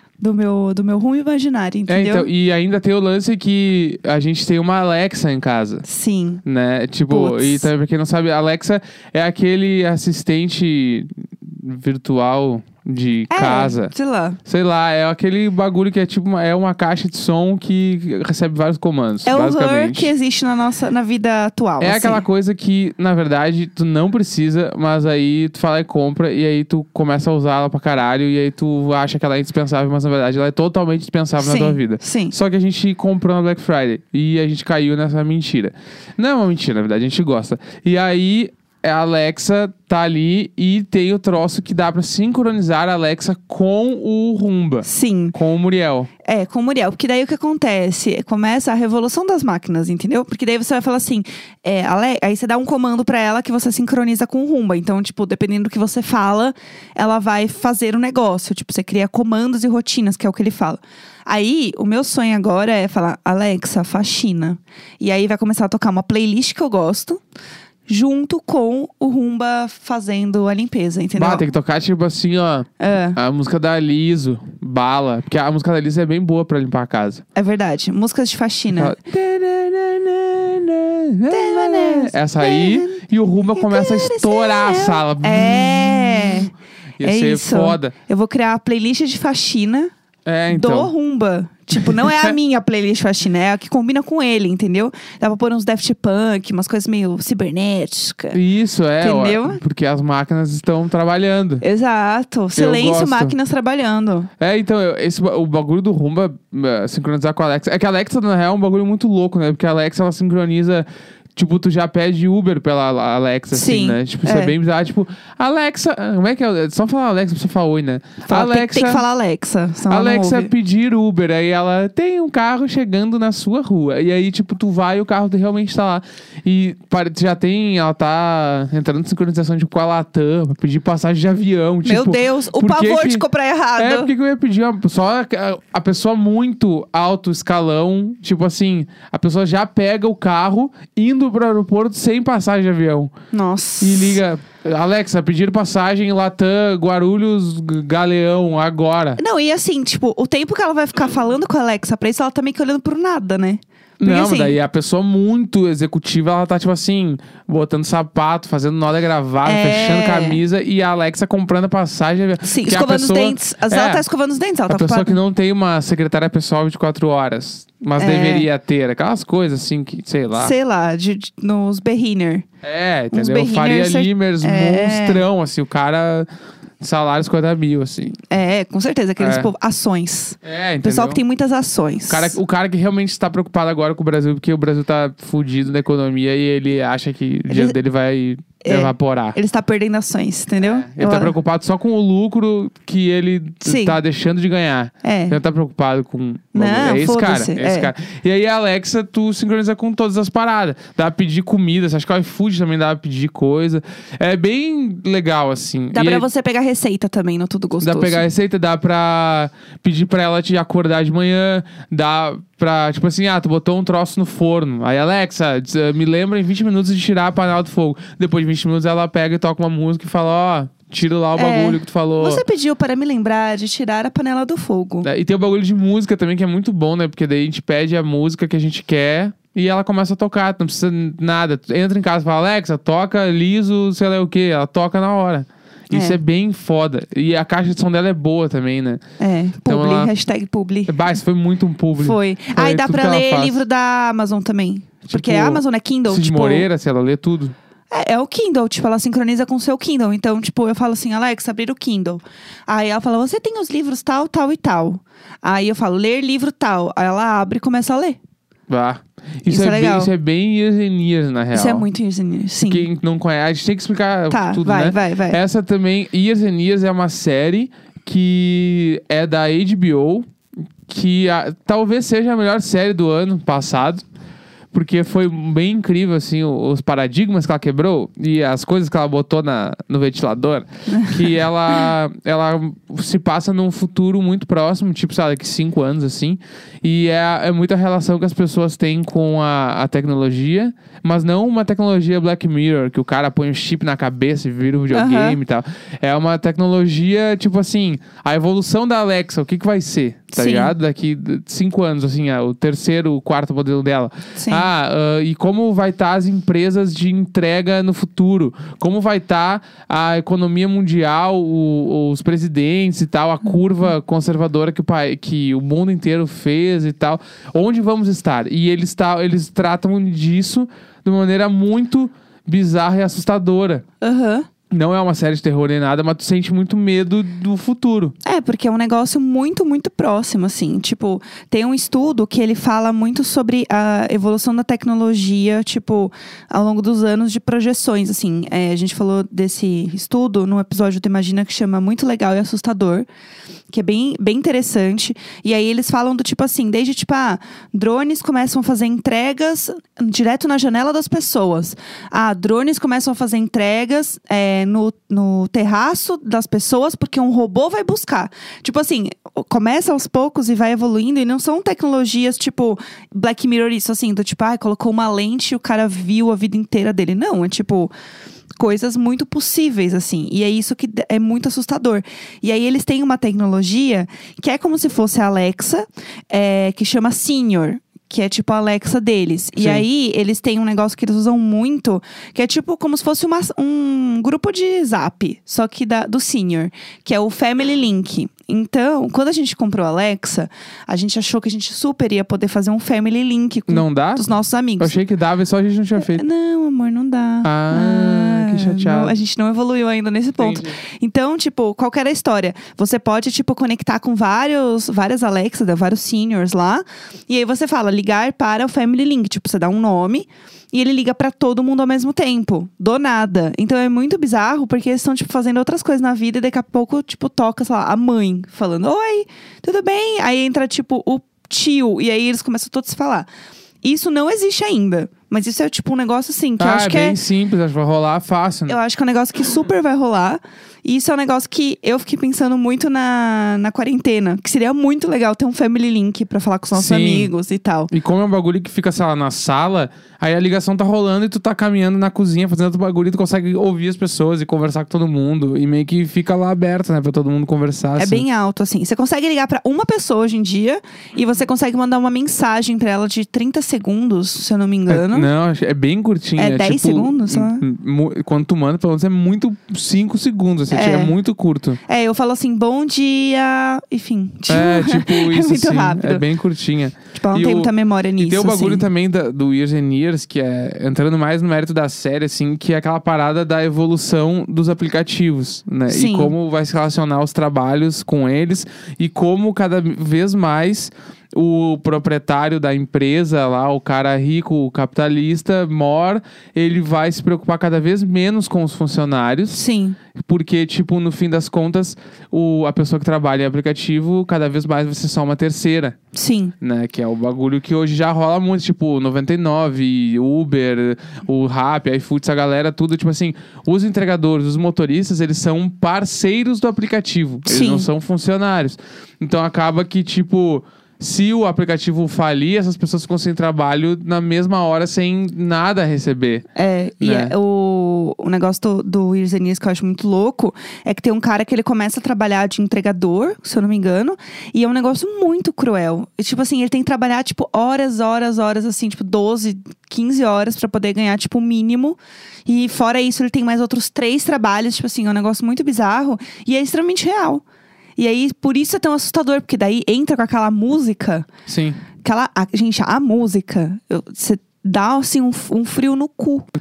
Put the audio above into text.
do meu do meu rumo imaginário, É, entendeu? então, e ainda tem o lance que a gente tem uma Alexa em casa. Sim. né? Tipo, Puts. e também pra quem não sabe, a Alexa é aquele assistente virtual de É, casa. Sei lá. Sei lá, é aquele bagulho que é tipo uma, é uma caixa de som que recebe vários comandos, É o horror basicamente. que existe na nossa na vida atual. É assim. aquela coisa que, na verdade, tu não precisa, mas aí tu fala e compra, e aí tu começa a usar ela pra caralho, e aí tu acha que ela é indispensável, mas na verdade ela é totalmente dispensável Sim, na tua vida. Sim. Só que a gente comprou na Black Friday e a gente caiu nessa mentira. Não é uma mentira, na verdade, a gente gosta. E aí a Alexa tá ali e tem o troço que dá pra sincronizar a Alexa com o Rumba, Sim. com o Muriel. É, com o Muriel. Porque daí o que acontece? Começa a revolução das máquinas, entendeu? Porque daí você vai falar assim, é, Ale- aí você dá um comando pra ela que você sincroniza com o Rumba. Então, tipo, dependendo do que você fala, ela vai fazer o negócio. Tipo, você cria comandos e rotinas, que é o que ele fala. Aí, o meu sonho agora é falar, Alexa, faxina. E aí vai começar a tocar uma playlist que eu gosto, junto com o Rumba fazendo a limpeza, entendeu? Bah, tem que tocar tipo assim, ó. É. A música da Liso, bala. Porque a música da Liso é bem boa pra limpar a casa. É verdade. Músicas de faxina. Fala- Essa aí, e o Rumba começa a estourar a sala. É. Ia é ser isso. foda. Eu vou criar a playlist de faxina É, então. do Rumba. Tipo, não é a minha playlist faxina, é a que combina com ele, entendeu? Dá pra pôr uns Daft Punk, umas coisas meio cibernéticas. Isso, é. ó, Entendeu? porque as máquinas estão trabalhando. Exato. Silêncio, gosto. máquinas trabalhando. É, então, eu- esse, ba- o bagulho do Rumba eh, sincronizar com a Alexa. É que a Alexa, na real, é um bagulho muito louco, né? Porque a Alexa, ela sincroniza. Tipo, tu já pede Uber pela Al- Alexa, Sim, assim, né? Tipo, isso é, é. bem bizarro. Tipo, Alexa. ah, Como é que é? Só falar Alexa, precisa falar oi, né? Fala, tem- Alexa. tem, que falar Alexa. senão ela não Alexa ouve. pedir Uber, aí ela tem um carro chegando na sua rua. E aí, tipo, tu vai e o carro realmente tá lá. E pare- já tem, ela tá entrando em sincronização tipo, com a Latam, pra pedir passagem de avião. Meu tipo, Deus, o por que pavor que- de comprar errado. é, porque que eu ia pedir uma- só a, a pessoa muito alto escalão, tipo assim, a pessoa já pega o carro indo pro aeroporto sem passagem de avião. Nossa. E liga, Alexa, pedir passagem Latam, Guarulhos, G- Galeão, agora. Não, e assim, tipo, o tempo que ela vai ficar falando com a Alexa pra isso, ela tá meio que olhando pro nada, né? Porque, Não, assim, daí a pessoa muito executiva, ela tá tipo assim, botando sapato, fazendo nó da gravata, É. fechando camisa e a Alexa comprando a passagem. Sim, Que a escovando pessoa- os dentes. Às vezes É. ela tá escovando os dentes, ela a tá pessoa ocupada. que não tem uma secretária pessoal 24 horas, mas É. deveria ter. Aquelas coisas assim que, sei lá. Sei lá, de- de- nos berriner. É, Uns entendeu? Faria berrinhos, cer- Limers, É. monstrão, assim, o cara. Salário 50 mil, assim. É, com certeza, aqueles É. povo- ações. É, O entendeu? Pessoal que tem muitas ações. o, cara, o cara que realmente está preocupado agora com o Brasil, porque o Brasil tá fudido na economia e ele acha que o dinheiro dele vai É. evaporar. Ele está perdendo ações, entendeu? Ele tá Ela- preocupado só com o lucro que ele Sim. tá deixando de ganhar. É. Você não tá preocupado com. Não, é esse cara. foda-se, É esse é. cara. E aí, a Alexa, tu sincroniza com todas as paradas. Dá pra pedir comida. Acho que o iFood também dá pra pedir coisa. É bem legal, assim. Dá E pra aí, você pegar receita também no Tudo Dá Gostoso. pra pegar a receita, dá pra pedir pra ela te acordar de manhã, dá pra, tipo assim, ah, tu botou um troço no forno. Aí, Alexa, diz, ah, me lembra em 20 minutos de tirar a panela do fogo. Depois de 20 minutos, ela pega e toca uma música e fala, ó, tira lá o É. bagulho que tu falou. Você pediu para me lembrar de tirar a panela do fogo. É, E tem o bagulho de música também, que é muito bom, né? Porque daí a gente pede a música que a gente quer e ela começa a tocar. Tu Não precisa n- nada. Tu Entra em casa e fala, Alexa, toca liso, sei lá o quê. Ela toca na hora. Isso É. é bem foda. E a caixa de som dela é boa também, né? É, publi, Então ela- hashtag publi. Bah, isso foi muito um público. Foi. Aí dá tudo pra que ela ler faz. livro da Amazon também. porque a Amazon é Kindle, Cid tipo. Moreira, se ela lê tudo. É, é o Kindle, tipo, ela sincroniza com o seu Kindle. Então, tipo, eu falo assim, Alexa, abrir o Kindle. Aí ela fala, você tem os livros tal, tal e tal. Aí eu falo, ler livro tal. Aí ela abre e começa a ler. Bah. Isso é bem, legal. Isso é bem years and years, na real. Isso é muito engenheiro, sim. Quem não conhece, a gente tem que explicar Tá, tudo, vai, né? vai, vai. Essa também, Years and Years, é uma série que é da HBO, que a- talvez seja a melhor série do ano passado. Porque foi bem incrível, assim, o- os paradigmas que ela quebrou e as coisas que ela botou na, no ventilador. que ela, ela se passa num futuro muito próximo, tipo, sei lá, daqui cinco anos, assim. E é, é muita relação que as pessoas têm com a, a tecnologia, mas não uma tecnologia Black Mirror, que o cara põe um chip na cabeça e vira um videogame Aham. e tal. É uma tecnologia, tipo assim, a evolução da Alexa, o que, que vai ser? Tá Sim. ligado? Daqui d- cinco anos, assim, é, o terceiro, o quarto modelo dela. Sim. Ah, Ah, ah, e como vai estar as empresas de entrega no futuro? Como vai estar a economia mundial, o- os presidentes e Uhum. tal, a curva conservadora que o, pai, que o mundo inteiro fez e tal? Onde vamos estar? E eles, ta- eles tratam disso de uma maneira muito bizarra e assustadora. Aham. Não é uma série de terror nem nada, mas tu sente muito medo do futuro. É, porque é um negócio muito, muito próximo, assim. Tipo, tem um estudo que ele fala muito sobre a evolução da tecnologia, tipo, ao longo dos anos de projeções, assim. É, a gente falou desse estudo num episódio do Imagina que chama Muito Legal e Assustador, que é bem, bem interessante. E aí eles falam do tipo assim, desde tipo, ah, drones começam a fazer entregas direto na janela das pessoas. Ah, drones começam a fazer entregas é, no, no terraço das pessoas porque um robô vai buscar. Tipo assim, começa aos poucos e vai evoluindo e não são tecnologias tipo Black Mirror isso assim, do tipo, ah, colocou uma lente e o cara viu a vida inteira dele. Não, é tipo coisas muito possíveis, assim. E é isso que d- é muito assustador. E aí eles têm uma tecnologia que é como se fosse a Alexa, é, que chama Senior. Que é tipo a Alexa deles. E Sim. aí, eles têm um negócio que eles usam muito, que é tipo como se fosse uma- um grupo de zap, só que da, do senior, que é o Family Link. Então, quando a gente comprou a Alexa, a gente achou que a gente super ia poder fazer um Family Link com Não dá? os nossos Eu amigos. achei que dava e só a gente não tinha feito. Não, amor, não dá. Ah, que chateado. não, a gente não evoluiu ainda nesse ponto. Entendi. Então, tipo, qual que era a história? Você pode, tipo, conectar com vários, várias Alexa, né, vários seniors lá. E aí você fala, ligar para o Family Link. Tipo, você dá um nome e ele liga pra todo mundo ao mesmo tempo. Do nada. Então é muito bizarro, porque eles estão, tipo, fazendo outras coisas na vida. E daqui a pouco, tipo, toca, sei lá, a mãe falando, oi, tudo bem? Aí entra, tipo, o tio. E aí eles começam todos a falar. Isso não existe ainda. Mas isso é, tipo, um negócio, assim, que eu ah, acho é que bem é... simples, acho que vai rolar fácil. Né? Eu acho que é um negócio que super vai rolar. E isso é um negócio que eu fiquei pensando muito na, na quarentena. Que seria muito legal ter um family link pra falar com os nossos Sim. amigos e tal. E como é um bagulho que fica, sei lá, na sala, aí a ligação tá rolando e tu tá caminhando na cozinha, fazendo outro bagulho, e tu consegue ouvir as pessoas e conversar com todo mundo. E meio que fica lá aberto, né, pra todo mundo conversar. É assim. bem alto, assim. Você consegue ligar pra uma pessoa hoje em dia e você consegue mandar uma mensagem pra ela de 30 segundos, se eu não me É, engano. não, acho- é bem curtinho. É é 10 tipo, segundos só? m- mu- Quando tu manda, pelo menos é muito 5 segundos. Assim, É. é. muito curto. É, eu falo assim, bom dia. Enfim. Tipo, É, tipo isso. muito assim, rápido. É bem curtinha. tipo, ela não e tem o- muita memória nisso. E tem o bagulho assim. também da- do Years and Years, que é entrando mais no mérito da série, assim, que é aquela parada da evolução dos aplicativos, né? Sim. E como vai se relacionar os trabalhos com eles e como cada vez mais o proprietário da empresa lá, o cara rico, o capitalista, mor, ele vai se preocupar cada vez menos com os funcionários. Sim. Porque, tipo, no fim das contas, o, a pessoa que trabalha em aplicativo cada vez mais vai ser só uma terceira Sim. né? Que é o bagulho que hoje já rola muito, tipo 99, Uber, o Rap, iFood, essa galera, tudo, tipo assim, os entregadores, os motoristas, eles são parceiros do aplicativo, Sim. eles não são funcionários. Então acaba que, tipo, se o aplicativo falir, essas pessoas ficam sem trabalho na mesma hora, sem nada a receber. É, e Né? é- o, o negócio do, do Iris Enias que eu acho muito louco é que tem um cara que ele começa a trabalhar de entregador, se eu não me engano, e é um negócio muito cruel. E, tipo assim, ele tem que trabalhar, tipo, horas, horas, horas, assim, tipo, 12, 15 horas pra poder ganhar, tipo, o mínimo. E fora isso, ele tem mais outros três trabalhos, tipo assim, é um negócio muito bizarro e é extremamente real. E aí, por isso é tão assustador, porque daí entra com aquela música Sim. aquela. a- gente, a música, você dá assim um, f- um frio no cu.